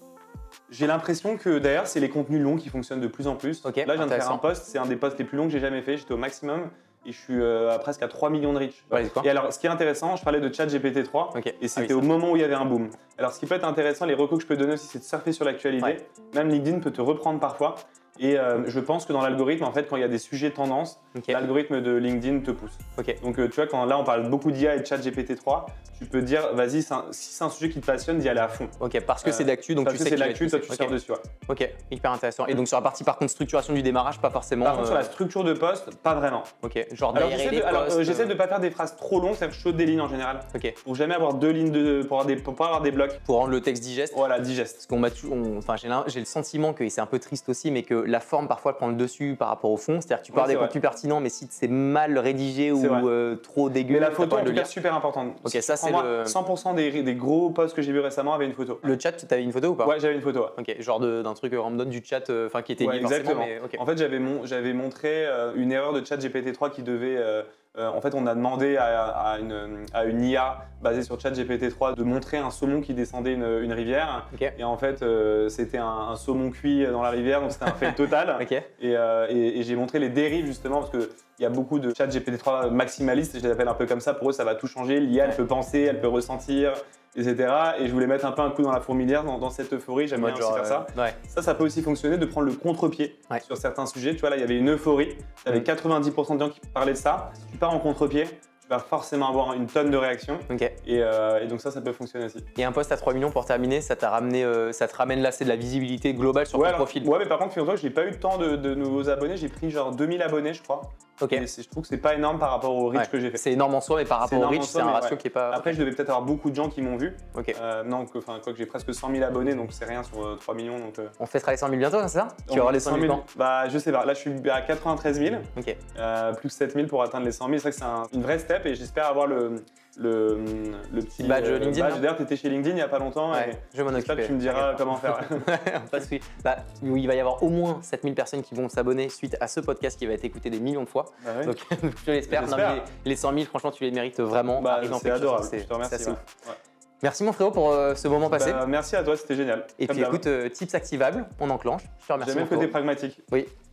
J'ai l'impression que d'ailleurs, c'est les contenus longs qui fonctionnent de plus en plus. Là, je viens de faire un post, c'est un des posts les plus longs que j'ai jamais fait. J'étais au maximum et je suis euh, à presque à 3 millions de reach. Ouais, Et alors, ce qui est intéressant, je parlais de ChatGPT 3 Ok. et Ah c'était oui, au moment où il y avait un boom. Alors, ce qui peut être intéressant, les recos que je peux donner aussi, c'est de surfer sur l'actualité. Ouais. Même LinkedIn peut te reprendre parfois. Et euh, je pense que dans l'algorithme, en fait, quand il y a des sujets tendances, Ok. l'algorithme de LinkedIn te pousse. Donc, euh, tu vois, quand là, on parle beaucoup d'IA et de ChatGPT 3, tu peux dire, vas-y, un- si c'est un sujet qui te passionne, d'y aller à fond. Ok, parce que Euh, c'est d'actu, donc Parce tu que c'est être toi, tu poussé. sors dessus. ouais. Ok, hyper intéressant. Et donc sur la partie par contre structuration du démarrage, pas forcément. Par contre, sur euh, la structure de poste, pas vraiment. Ok, genre Alors, j'essaie de, alors, euh, j'essaie de euh, pas faire des phrases trop longues, que je saute des lignes en général. Ok, Pour jamais avoir deux lignes de. pour, avoir des, pour pas avoir des blocs. pour rendre le texte digeste. Voilà, digeste. Parce qu'on m'a enfin j'ai le sentiment que c'est un peu triste aussi, mais que la forme parfois prend le dessus par rapport au fond. C'est-à-dire que tu peux Ouais, avoir des vrai. contenus pertinents, mais si c'est mal rédigé ou euh, trop dégueu, Mais la photo, en tout cas, super importante. Ok, Si ça, c'est le- moi, 100% des, des gros posts que j'ai vus récemment avaient une photo. Le chat, tu avais une photo ou pas? Ouais, j'avais une photo. Ok, genre d'un truc euh, random du chat, euh, enfin qui était Ouais, lié exactement. mais. En fait, j'avais mon- montré euh, une erreur de chat GPT-3 qui devait. Euh, en fait, on a demandé à, à une, à une IA basée sur chat GPT-3 de montrer un saumon qui descendait une, une rivière. Et en fait, euh, c'était un, un saumon cuit dans la rivière, donc c'était un fail total. Et, euh, et- et j'ai montré les dérives justement parce qu'il y a beaucoup de chat GPT-3 maximalistes, je les appelle un peu comme ça. Pour eux, ça va tout changer. L'IA, elle peut penser, elle peut ressentir, etc. Et je voulais mettre un peu un coup dans la fourmilière dans, dans cette euphorie. J'aime bien Mode aussi faire ça. Ouais. Ça, ça peut aussi fonctionner de prendre le contre-pied Ouais. sur certains sujets. Tu vois, là, il y avait une euphorie. Tu avais Mm. 90% de gens qui parlaient de ça. Si tu pars en contre-pied, vas forcément avoir une tonne de réactions. Ok. Et, euh, et donc ça, ça peut fonctionner aussi. Et un post à 3 millions pour terminer, ça t'a ramené, euh, ça te ramène là, c'est de la visibilité globale sur ouais, ton alors- profil. ouais, mais par contre, figure-toi que j'ai pas eu tant de, de nouveaux abonnés. J'ai pris genre 2000 abonnés, je crois. Ok. Et je trouve que c'est pas énorme par rapport au reach Ouais. que j'ai fait. C'est énorme en soi, mais par rapport au reach, c'est un ratio ouais. qui est pas. Après, je devais peut-être avoir beaucoup de gens qui m'ont vu. Ok. Euh, non, que, quoi que j'ai presque 100 000 abonnés, donc c'est rien sur euh, 3 millions. Donc, euh, On fêtera les 100 000 bientôt, hein, c'est ça? Tu auras les 100 000 quand? Bah, je sais pas. Là, je suis à 93 000. Ok. Euh, plus que 7 000 pour atteindre les 100 000. C'est vrai que c'est un- une vraie step et j'espère avoir le, le, le petit Badge euh, LinkedIn, là D'ailleurs, tu étais chez LinkedIn il y a pas longtemps. Ouais, et je m'en occuper. tu me diras comment faire. Pas de souci. Bah, oui, il va y avoir au moins 7000 personnes qui vont s'abonner suite à ce podcast qui va être écouté des millions de fois. Bah. Donc, je l'espère. Les, les 100 000, franchement, tu les mérites vraiment. Bah, c'est adorable. Je te remercie. ouais. Merci mon frérot pour euh, ce moment passé. Bah, merci à toi, c'était génial. Et Comme puis écoute, euh, tips activables, on enclenche. Je te remercie. J'aime le côté pragmatique. Oui.